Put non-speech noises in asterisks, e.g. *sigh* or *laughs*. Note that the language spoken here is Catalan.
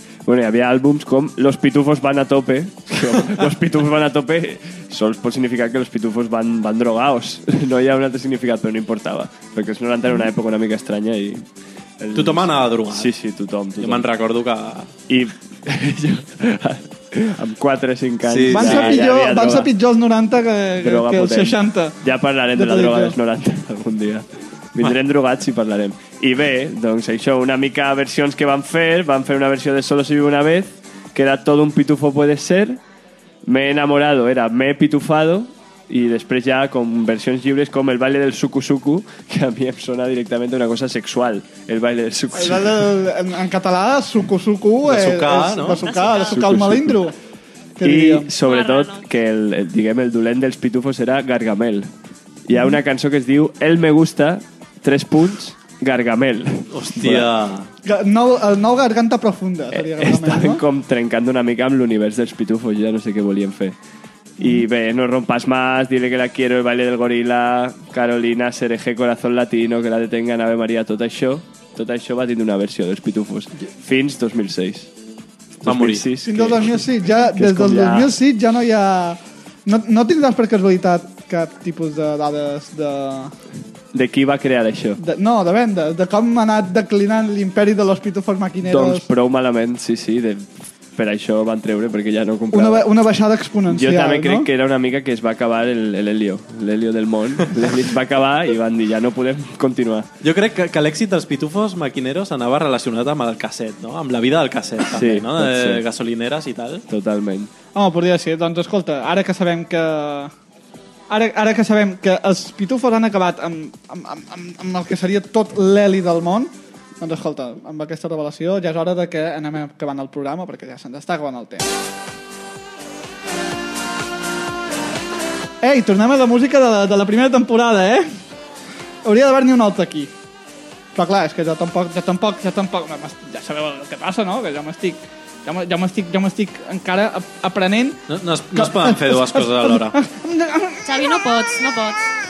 Bueno, hi havia àlbums com Los pitufos van a tope. *laughs* los pitufos van a tope sols pot significar que los pitufos van, van drogaos. *laughs* No hi ha un altre significat, però no importava. Perquè els 90 era una època una mica estranya i... El... Tothom anava drogat. Sí, sí, tothom. Jo tothom. me'n recordo que... I *laughs* jo, amb 4 o 5 anys. Sí, Van ja, ser ja pitjor, havia van ser droga. pitjor els 90 que, que, Droga que els potent. 60. Ja parlarem de Ja la t'ho droga dic dels 90 algun dia. Vindrem drogats i parlarem. I bé, doncs això, una mica versions que van fer, van fer una versió de Solo se vive una vez, que era Todo un pitufo puede ser, Me he enamorado, era Me he pitufado, i després ja com versions lliures com el baile del suku suku, que a mi em sona directament una cosa sexual, el baile del suku El, suku. el, en, en català, suco, suco... eh, Besucar, és, no? Besucar, besucar Besucar. el melindro. Què diríem? I sobretot Marrano. que el, el, diguem, el dolent dels pitufos era Gargamel. Hi ha una cançó que es diu El me gusta, tres punts, Gargamel. Hòstia. Ga- Nou, el nou garganta profunda. Seria realment, *laughs* Estaven no? Eh, com trencant una mica amb l'univers dels pitufos, jo ja no sé què volien fer. Mm. I bé, no rompas más, dile que la quiero, el baile del gorila, Carolina, Sereje, corazón latino, que la detengan, Ave Maria, tot això, tot això va tindre una versió dels pitufos. Fins 2006. Va morir. 2006, Fins que- al 2006, ja, que des és com del ja- 2006 ja no hi ha... No, no tindràs per casualitat cap tipus de dades de, De qui va crear això? de... No, de vendes, de com ha anat declinant l'imperi de los pitufos maquineros. Doncs prou malament, sí, sí, de, per això van treure, perquè ja no una, comprava. ba- una baixada jo exponencial, també crec no? que era una mica que es va acabar el- el Helio, l'Helio del món. *laughs* L'Helio es va acabar i van dir, ja no podem continuar. Jo crec que, que l'èxit dels pitufos maquineros anava relacionat amb el casset, no? Amb la vida del casset, també, Sí, no? pot De ser. gasolineres i tal. Totalment. Home, podria ser. Doncs escolta, ara que sabem que... Ara, ara que sabem que els pitufos han acabat amb, amb, amb, amb, amb el que seria tot l'eli del món, doncs escolta, amb aquesta revelació ja és hora de que anem acabant el programa perquè ja se'ns està acabant el temps. Ei, tornem a la música de la, de la primera temporada, eh? Hauria d'haver-n'hi una altra aquí. Però clar, és que jo tampoc, jo tampoc, jo tampoc, ja sabeu el que passa, no? Que jo m'estic, jo m'estic, jo m'estic, jo m'estic encara ap- aprenent No, no, es, no es poden fer dues coses alhora. Xavi, no pots, no pots.